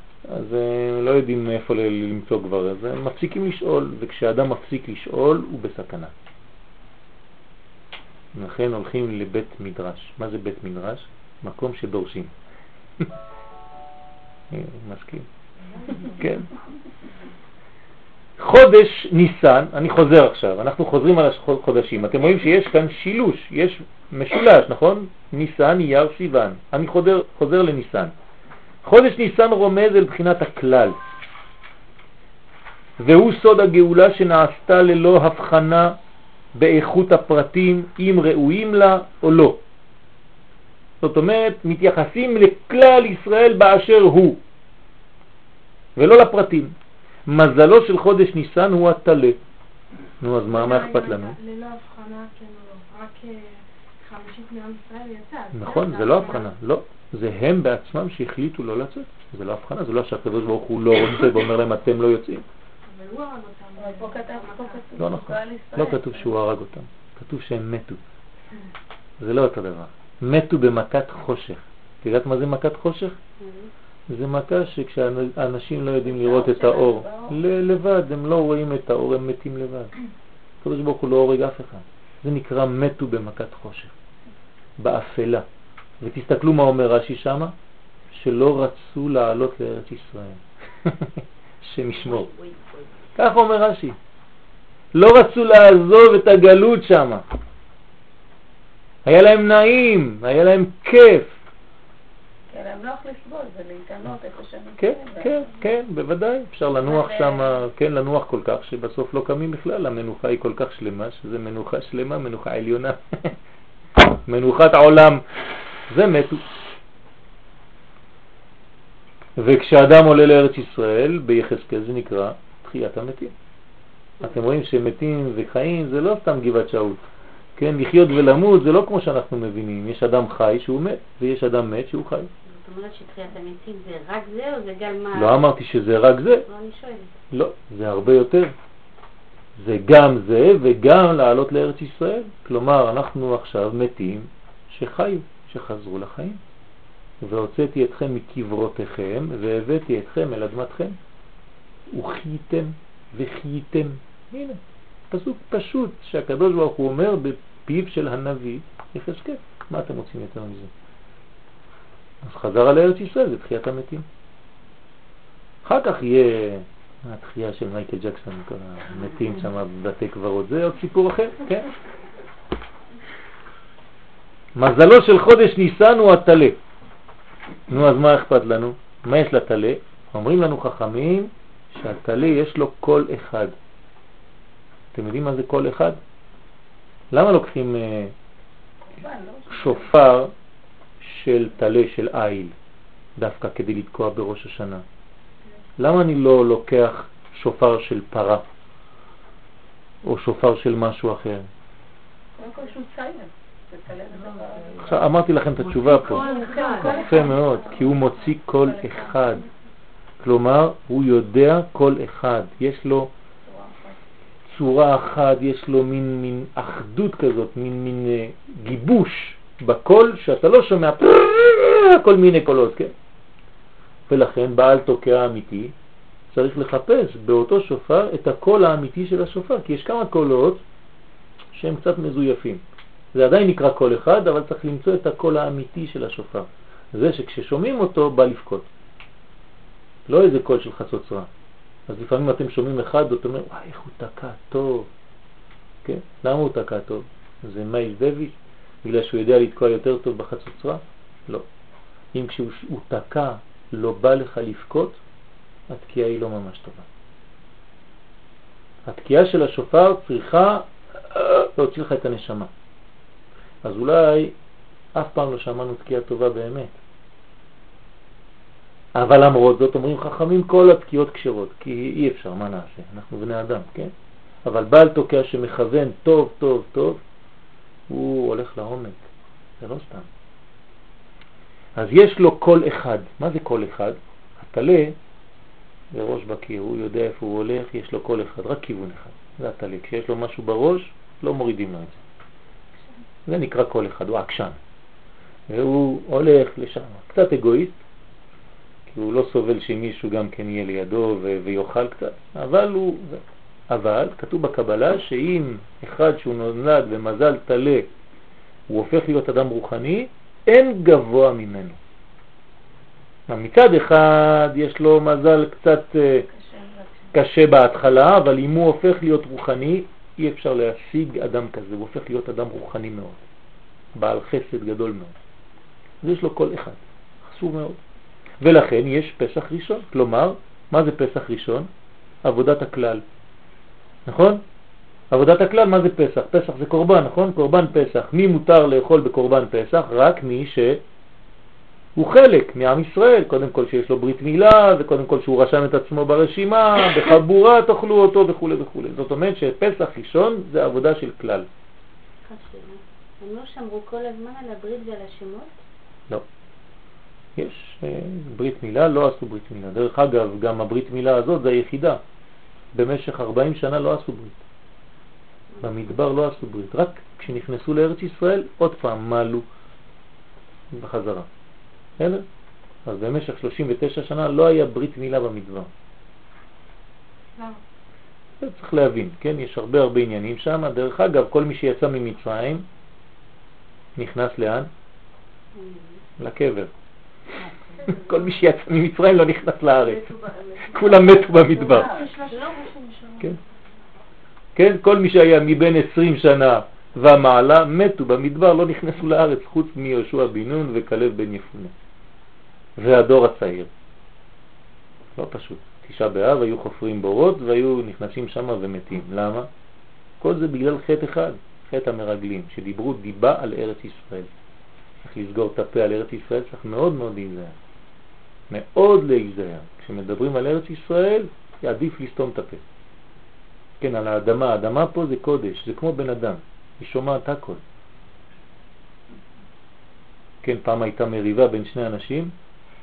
אז הם לא יודעים איפה למצוא כבר, אז הם מפסיקים לשאול, וכשאדם מפסיק לשאול הוא בסכנה. לכן הולכים לבית מדרש. מה זה בית מדרש? מקום שדורשים. מסכים. כן. חודש ניסן, אני חוזר עכשיו, אנחנו חוזרים על החודשים, אתם רואים שיש כאן שילוש, יש משולש, נכון? ניסן, אייר, סיוון. אני חוזר, חוזר לניסן. חודש ניסן רומז אל בחינת הכלל, והוא סוד הגאולה שנעשתה ללא הבחנה באיכות הפרטים, אם ראויים לה או לא. זאת אומרת, מתייחסים לכלל ישראל באשר הוא, ולא לפרטים. מזלו של חודש ניסן הוא התלה. נו, אז מה, מה אכפת לנו? ללא הבחנה כן או לא, רק אה, חמישית מעם ישראל יצא. נכון, זה לא הבחנה, לא. זה הם בעצמם שהחליטו לא לצאת. זה לא הבחנה, זה לא שהקדוש ברוך הוא לא רוצה ואומר להם אתם לא יוצאים. אבל הוא הרג אותם. אבל פה כתב, פה כתוב, לא נכון. לא כתוב שהוא הרג אותם, כתוב שהם מתו. זה לא אותו דבר. מתו במכת חושך. את יודעת מה זה מכת חושך? זה מכה שכשאנשים לא יודעים לראות את האור, לבד, הם לא רואים את האור, הם מתים לבד. הקדוש ברוך הוא לא הורג אף אחד. זה נקרא מתו במכת חושך, באפלה. ותסתכלו מה אומר רש"י שמה, שלא רצו לעלות לארץ ישראל. השם ישמור. כך אומר רש"י. לא רצו לעזוב את הגלות שם. היה להם נעים, היה להם כיף. כן, הם נוח לסבול ולהתענות איפה שהם כן. כן, כן, בוודאי. אפשר לנוח שם, אה, כן, לנוח כל כך שבסוף לא קמים בכלל. המנוחה היא כל כך שלמה, שזה מנוחה שלמה, מנוחה עליונה. מנוחת העולם. זה מתו. וכשאדם עולה לארץ ישראל, ביחזקאל זה נקרא תחיית המתים. אתם רואים שמתים וחיים זה לא סתם גבעת שאול. כן, לחיות ולמות זה לא כמו שאנחנו מבינים. יש אדם חי שהוא מת, ויש אדם מת שהוא חי. זאת אומרת שתחיית המתים זה רק זה או זה גם מה... לא אמרתי שזה רק זה, לא, אני שואלת. לא, זה הרבה יותר. זה גם זה וגם לעלות לארץ ישראל. כלומר, אנחנו עכשיו מתים שחיו, שחזרו לחיים. והוצאתי אתכם מקברותיכם והבאתי אתכם אל אדמתכם. וחייתם וחייתם. הנה, פסוק פשוט שהקדוש ברוך הוא אומר בפיו של הנביא יחזקאל. מה אתם רוצים יותר מזה? אז חזר על ארץ ישראל, זה תחיית המתים. אחר כך יהיה התחייה של מייקל ג'קסון, כל המתים שם בבתי קברות, זה עוד סיפור אחר, כן? מזלו של חודש ניסן הוא התלה. נו, אז מה אכפת לנו? מה יש לתלה? אומרים לנו חכמים שהתלה יש לו קול אחד. אתם יודעים מה זה קול אחד? למה לוקחים אה, לא? שופר של תלה של איל דווקא כדי לתקוע בראש השנה? למה אני לא לוקח שופר של פרה או שופר של משהו אחר? כל. עכשיו אמרתי לכם את התשובה פה. יפה מאוד, כי הוא מוציא קול אחד. כלומר, הוא יודע קול אחד. יש לו צורה אחת, יש לו מין, מין אחדות כזאת, מין, מין אה, גיבוש בקול שאתה לא שומע כל מיני קולות, כן? ולכן בעל תוקע אמיתי צריך לחפש באותו שופר את הקול האמיתי של השופר, כי יש כמה קולות שהם קצת מזויפים. זה עדיין נקרא קול אחד, אבל צריך למצוא את הקול האמיתי של השופר. זה שכששומעים אותו בא לבכות. לא איזה קול של חצוצרה. אז לפעמים אתם שומעים אחד ואתם אומרים, וואי, איך הוא תקע טוב. כן? למה הוא תקע טוב? זה מייל דויד? בגלל שהוא יודע לתקוע יותר טוב בחצוצרה? לא. אם כשהוא הוא תקע לא בא לך לבכות, התקיעה היא לא ממש טובה. התקיעה של השופר צריכה אה, להוציא לך את הנשמה. אז אולי אף פעם לא שמענו תקיעה טובה באמת. אבל למרות זאת אומרים חכמים כל התקיעות קשרות, כי אי אפשר, מה נעשה? אנחנו בני אדם, כן? אבל בעל תוקע שמכוון טוב, טוב, טוב, הוא הולך לעומק, זה לא סתם. אז יש לו קול אחד. מה זה קול אחד? התלה זה ראש בקיר, הוא יודע איפה הוא הולך, יש לו קול אחד, רק כיוון אחד. זה התלה. כשיש לו משהו בראש, לא מורידים לו את זה. זה נקרא כל אחד, הוא עקשן. והוא הולך לשם, קצת אגואיסט, כי הוא לא סובל שמישהו גם כן יהיה לידו ויאכל קצת, אבל הוא... אבל כתוב בקבלה שאם אחד שהוא נולד במזל תלה הוא הופך להיות אדם רוחני, אין גבוה ממנו. מצד אחד יש לו מזל קצת אה, קשה בהתחלה, אבל אם הוא הופך להיות רוחני, אי אפשר להשיג אדם כזה, הוא הופך להיות אדם רוחני מאוד, בעל חסד גדול מאוד. אז יש לו כל אחד, חשוב מאוד. ולכן יש פסח ראשון, כלומר, מה זה פסח ראשון? עבודת הכלל. נכון? עבודת הכלל, מה זה פסח? פסח זה קורבן, נכון? קורבן פסח. מי מותר לאכול בקורבן פסח? רק מי שהוא חלק מעם ישראל, קודם כל שיש לו ברית מילה, וקודם כל שהוא רשם את עצמו ברשימה, בחבורה תאכלו אותו וכו' וכו'. זאת אומרת שפסח ראשון זה עבודה של כלל. הם לא שמרו כל הזמן על הברית ועל השמות? לא. יש אה, ברית מילה, לא עשו ברית מילה. דרך אגב, גם הברית מילה הזאת זה היחידה. במשך 40 שנה לא עשו ברית. במדבר לא עשו ברית, רק כשנכנסו לארץ ישראל עוד פעם מעלו בחזרה. בסדר? אז במשך 39 שנה לא היה ברית מילה במדבר. זה צריך להבין, כן? יש הרבה הרבה עניינים שם. דרך אגב, כל מי שיצא ממצרים נכנס לאן? לקבר. כל מי שיצא ממצרים לא נכנס לארץ. כולם מתו במדבר. כן. כן, כל מי שהיה מבין 20 שנה ומעלה מתו במדבר, לא נכנסו לארץ חוץ מיהושע בן נון וכלב בן יפונה. זה הדור הצעיר. לא פשוט. תשעה באב היו חופרים בורות והיו נכנסים שם ומתים. למה? כל זה בגלל חטא אחד, חטא המרגלים, שדיברו דיבה על ארץ ישראל. צריך לסגור את הפה על ארץ ישראל, צריך מאוד מאוד להיזהר. מאוד להיזהר. כשמדברים על ארץ ישראל, יעדיף לסתום את הפה. כן, על האדמה. האדמה פה זה קודש, זה כמו בן אדם, היא שומעת הכל. כן, פעם הייתה מריבה בין שני אנשים